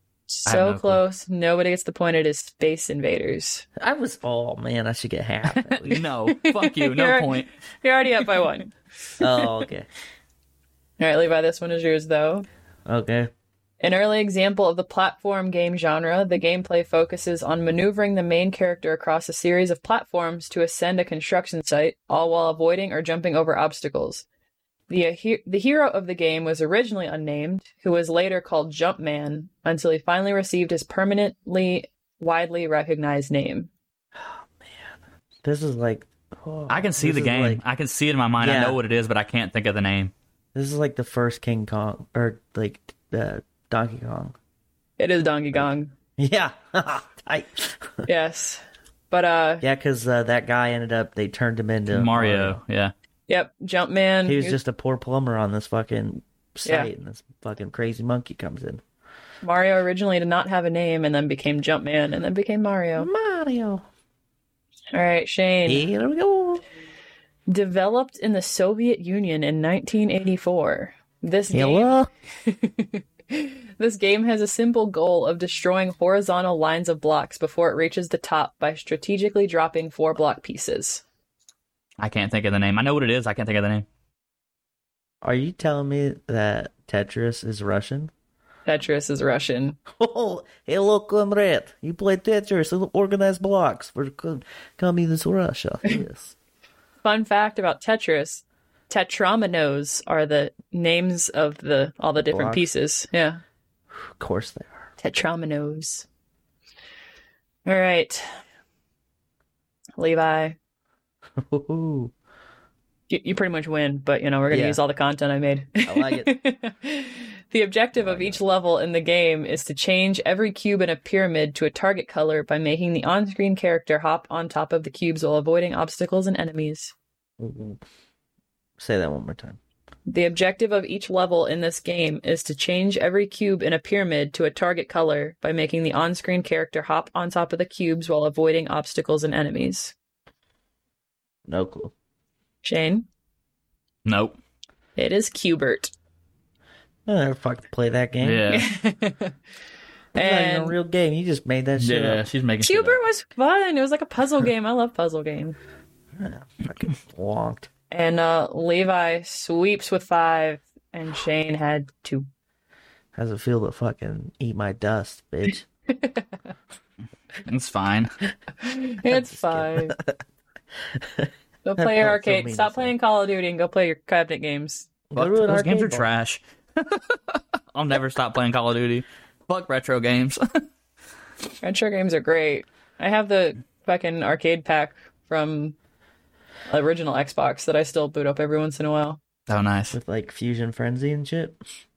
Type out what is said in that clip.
I have no So clue. close. Nobody gets the point. It is Space Invaders. I was, oh man, I should get half. at least. No. Fuck you. No You're- point. You're already up by one. oh, okay, All right, Levi, this one is yours, though. okay. An early example of the platform game genre, the gameplay focuses on maneuvering the main character across a series of platforms to ascend a construction site, all while avoiding or jumping over obstacles. The, uh, he- the hero of the game was originally unnamed, who was later called Jumpman, until he finally received his permanently widely recognized name. This is like, oh, I can see this the is game. like- I can see it in my mind. I Yeah. know what it is, but I can't think of the name. this is like the first King Kong or like the Donkey Kong. It is Donkey Kong. Yeah, I, Yes. But, uh, yeah, because uh, that guy ended up they turned him into Mario. Yeah. yep, Jumpman. He was just a poor plumber on this fucking Yeah. site, and this fucking crazy monkey comes in. Mario originally did not have a name and then became Jumpman and then became Mario. Mario, Mm-hmm. All right, Shane. here we go. Developed in the Soviet Union in 1984. This game, Hello. this game has a simple goal of destroying horizontal lines of blocks before it reaches the top by strategically dropping four block pieces. I can't think of the name. I know what it is. I can't think of the name. Are you telling me that Tetris is Russian? Tetris is Russian. Oh, hello, comrade. You play Tetris and organize blocks for co- communist Russia. Yes. Fun fact about Tetris, tetrominoes are the names of the all the different Blocks. pieces. Yeah. of course they are. Tetrominoes. All right. Levi, Ooh, you, you pretty much win, but you know, we're going to Yeah. use all the content I made. I like it. the objective of each level in the game is to change every cube in a pyramid to a target color by making the on screen character hop on top of the cubes while avoiding obstacles and enemies. Mm-hmm. Say that one more time. The objective of each level in this game is to change every cube in a pyramid to a target color by making the on screen character hop on top of the cubes while avoiding obstacles and enemies. No clue. Shane, Nope. it is Cubert. I never fucking Eh, play that game. Yeah. It's not even a And real game. You just made that shit Yeah. She's making. shit up. Cubert was fun. It was like a puzzle game. I love puzzle games. up. Ah, Fucking wonked. And uh, Levi sweeps with five, and Shane had two. How's it feel to fucking eat my dust, bitch? It's fine. It's five. Go play felt your so arcade. mean to Stop say. playing Call of Duty and go play your cabinet games. Go to an Those games arcade are bar. trash. I'll never stop playing Call of Duty. Fuck retro games. Adventure games are great. I have the fucking arcade pack from the original Xbox that I still boot up every once in a while. oh, nice. with like Fusion Frenzy and shit.